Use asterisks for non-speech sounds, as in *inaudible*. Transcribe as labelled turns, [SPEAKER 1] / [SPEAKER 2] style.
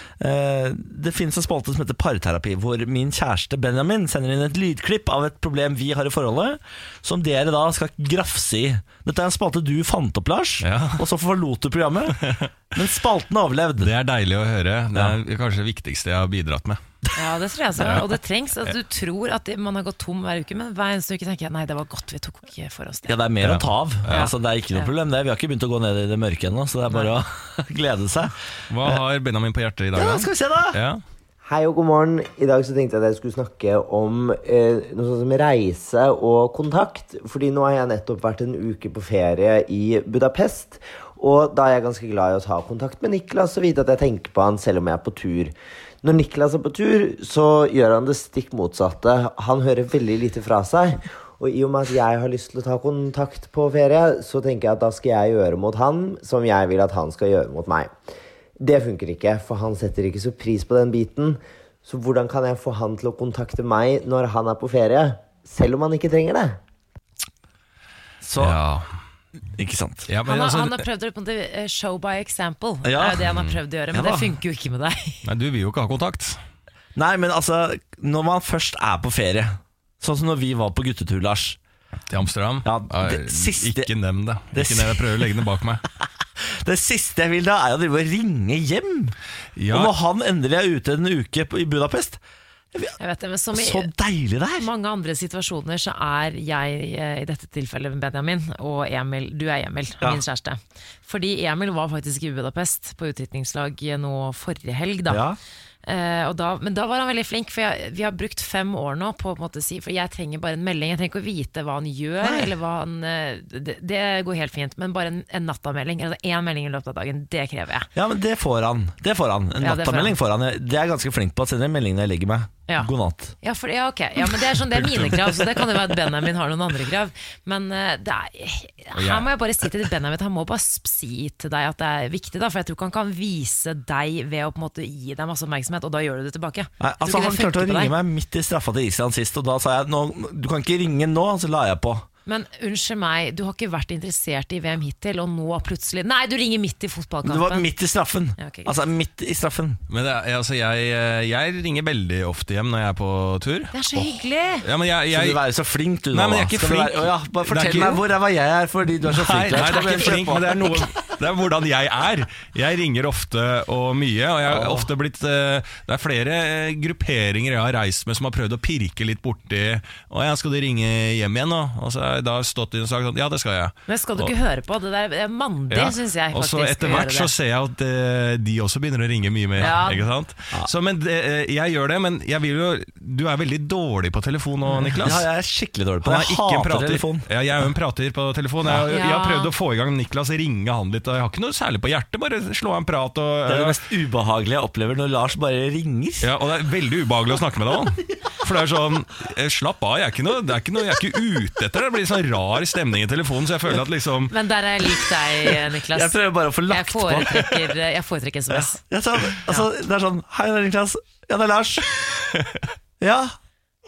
[SPEAKER 1] Eh, Det finnes en spalte som heter parterapi, hvor min kjæreste Benjamin sender inn et lydklipp av et problem vi har i forholdet, som dere da skal grafse i. Dette er en spalte du fant opp, Lars,
[SPEAKER 2] Ja.
[SPEAKER 1] og så forlot du programmet. Men spalten har overlevd.
[SPEAKER 2] Det er deilig å høre. Det er kanskje det viktigste jeg har bidratt med.
[SPEAKER 3] Ja, det tror jeg så. Og det trengs. At du tror at det- man har gått tom hver uke, men hver eneste uke tenker jeg nei, det var godt vi tok ikke for oss
[SPEAKER 1] Ja,
[SPEAKER 3] det.
[SPEAKER 1] det er mer
[SPEAKER 2] Ja.
[SPEAKER 1] å ta av. Altså, det er ikke noe
[SPEAKER 3] Ja.
[SPEAKER 1] problem. Det. Vi har ikke begynt å gå ned i det mørke ennå, så det er bare å *laughs* glede seg.
[SPEAKER 2] Hva har Benjamin på hjertet i dag?
[SPEAKER 1] Ja,
[SPEAKER 2] da?
[SPEAKER 1] skal vi se, da!
[SPEAKER 2] Ja.
[SPEAKER 4] Hei og god morgen. I dag så tenkte jeg at jeg skulle snakke om eh, noe sånt som reise og kontakt. Fordi nå har jeg nettopp vært en uke på ferie i Budapest. Og da er jeg ganske glad i å ta kontakt med Niklas og vite at jeg tenker på han selv om jeg er på tur. Når Niklas er på tur, så gjør han det stikk motsatte. Han hører veldig lite fra seg. Og i og med at jeg har lyst til å ta kontakt på ferie, så tenker jeg at da skal jeg gjøre mot han som jeg vil at han skal gjøre mot meg. Det funker ikke, for han setter ikke så pris på den biten. Så hvordan kan jeg få han til å kontakte meg når han er på ferie, selv om han ikke trenger det?
[SPEAKER 1] Så,
[SPEAKER 2] Ja.
[SPEAKER 1] Ikke sant.
[SPEAKER 2] Ja, men
[SPEAKER 3] Han har,
[SPEAKER 2] altså,
[SPEAKER 3] han har prøvd å på en måte, eh, show by example.
[SPEAKER 1] Ja.
[SPEAKER 3] Det er jo det han har prøvd å gjøre, men
[SPEAKER 1] Ja.
[SPEAKER 3] det funker jo ikke med deg. *laughs*
[SPEAKER 2] nei, du vil jo ikke ha kontakt.
[SPEAKER 1] Nei, men altså, når man først er på ferie, sånn som når vi var på guttetur, Lars
[SPEAKER 2] Til Amsterdam?
[SPEAKER 1] Ja, det
[SPEAKER 2] Nei,
[SPEAKER 1] siste-
[SPEAKER 2] Ikke nevn det.
[SPEAKER 1] Det
[SPEAKER 2] Ikke nevn det. Jeg prøver å legge det bak
[SPEAKER 1] *laughs*
[SPEAKER 2] meg.
[SPEAKER 1] Det siste jeg vil da, er å drive og ringe hjem.
[SPEAKER 2] Ja.
[SPEAKER 1] Og når han endelig er ute en uke på, i Budapest
[SPEAKER 3] Jeg vet det, men som i
[SPEAKER 1] Så deilig det er!
[SPEAKER 3] mange andre situasjoner så er jeg, eh, i dette tilfellet Benjamin, og Emil, du er Emil,
[SPEAKER 1] Ja.
[SPEAKER 3] min kjæreste. Fordi Emil var faktisk i Budapest på utdrikningslag nå forrige helg, da.
[SPEAKER 1] Ja.
[SPEAKER 3] Eh, og da, men da var han veldig flink, for jeg, vi har brukt fem år nå på å på en måte si For jeg trenger bare en melding. Jeg trenger ikke å vite hva han gjør, eller hva han eh, det, det går helt fint, men bare en, en nattamelding, eller én melding i løpet av dagen, det krever jeg.
[SPEAKER 1] Ja, men det får han. Det får han. En
[SPEAKER 3] Ja, det får
[SPEAKER 1] nattamelding får han. Det er jeg ganske flink på. Sender en melding når jeg legger meg.
[SPEAKER 3] Ja.
[SPEAKER 1] God natt.
[SPEAKER 3] Ja, for, ja, ok. ja, men det er, sånn, det er mine krav, så det kan jo være at Benjamin har noen andre krav. Men eh, det er, her må jeg bare si til Benjamin at han må bare sp- si til deg at det er viktig, da, for jeg tror ikke han kan vise deg ved å på en måte gi deg masse oppmerksomhet, og da gjør du det tilbake.
[SPEAKER 1] Nei,
[SPEAKER 3] Jeg tror
[SPEAKER 1] altså
[SPEAKER 3] ikke
[SPEAKER 1] Han
[SPEAKER 3] det
[SPEAKER 1] klarte å
[SPEAKER 3] funker på
[SPEAKER 1] ringe
[SPEAKER 3] deg.
[SPEAKER 1] meg midt i straffa til Island sist, og da sa jeg nå, du kan ikke ringe nå, så la jeg på.
[SPEAKER 3] Men unnskyld meg, du har ikke vært interessert i VM hittil, og nå plutselig Nei, du ringer midt i fotballkampen.
[SPEAKER 1] Det var midt i straffen.
[SPEAKER 3] Ja, ok, greit.
[SPEAKER 1] altså midt i straffen.
[SPEAKER 2] Men det, er- altså, jeg, jeg ringer veldig ofte hjem når jeg er på tur.
[SPEAKER 3] Det er så hyggelig!
[SPEAKER 2] Ja, men jeg,
[SPEAKER 1] Skal
[SPEAKER 2] jeg,
[SPEAKER 1] du være så flink, du
[SPEAKER 2] Nei,
[SPEAKER 1] nå,
[SPEAKER 2] men jeg
[SPEAKER 1] da?
[SPEAKER 2] er ikke
[SPEAKER 1] Skal du
[SPEAKER 2] flink.
[SPEAKER 1] Være... Å ja, bare
[SPEAKER 2] Det er
[SPEAKER 1] fortell
[SPEAKER 2] ikke-
[SPEAKER 1] meg hvor ræva jeg er, fordi du er så
[SPEAKER 2] Nei,
[SPEAKER 1] flink.
[SPEAKER 2] nei,
[SPEAKER 1] Lars.
[SPEAKER 2] det er ikke
[SPEAKER 1] Kjør
[SPEAKER 2] flink,
[SPEAKER 1] på.
[SPEAKER 2] men det er, noe, det er hvordan jeg er. Jeg ringer ofte og mye, og jeg har ofte blitt eh, Det er flere eh, grupperinger jeg har reist med som har prøvd å pirke litt borti Og ja, skal du ringe hjem igjen nå? Og så har jeg da stått i en sak sånn, ja, det skal jeg.
[SPEAKER 3] Men skal du ikke høre på? Det der er mandig,
[SPEAKER 2] Ja.
[SPEAKER 3] syns jeg.
[SPEAKER 2] Og
[SPEAKER 3] faktisk
[SPEAKER 2] så etter
[SPEAKER 3] å
[SPEAKER 2] hvert
[SPEAKER 3] gjøre
[SPEAKER 2] så
[SPEAKER 3] det.
[SPEAKER 2] ser jeg at eh, de også begynner å ringe mye mer.
[SPEAKER 3] Ja.
[SPEAKER 2] Ikke sant? Så, men det, eh, jeg gjør det, men jeg vil jo Du er veldig dårlig på telefon nå, Niklas.
[SPEAKER 1] Mm. Ja, jeg er skikkelig dårlig på
[SPEAKER 2] Han
[SPEAKER 1] det.
[SPEAKER 2] er
[SPEAKER 1] Jeg
[SPEAKER 2] ikke en
[SPEAKER 1] hater
[SPEAKER 2] prater.
[SPEAKER 1] telefon.
[SPEAKER 2] Ja, jeg er jo en prater på telefon. Jeg, har- jeg har
[SPEAKER 3] Ja.
[SPEAKER 2] prøvd å få i gang Niklas, ringe han litt. Og jeg har ikke noe særlig på hjertet, bare slå av en prat. Og,
[SPEAKER 1] Det er det mest ubehagelige jeg opplever når Lars bare ringer.
[SPEAKER 2] ja, og det er veldig ubehagelig å snakke med
[SPEAKER 1] *laughs*
[SPEAKER 2] deg òg. For det er sånn eh, Slapp av, jeg er ikke, noe, det er ikke, noe, jeg er ikke ute etter det. Det blir sånn rar stemning i telefonen, så jeg føler at liksom
[SPEAKER 3] Men der er jeg lik deg, Niklas.
[SPEAKER 1] *laughs* Jeg prøver bare å få
[SPEAKER 3] Jeg
[SPEAKER 1] lagt på.
[SPEAKER 3] foretrekker, jeg foretrekker SMS.
[SPEAKER 1] Jeg sa, altså, Det er sånn Hei, det er Niklas. Ja, det er
[SPEAKER 2] *laughs*
[SPEAKER 1] Lars. Ja.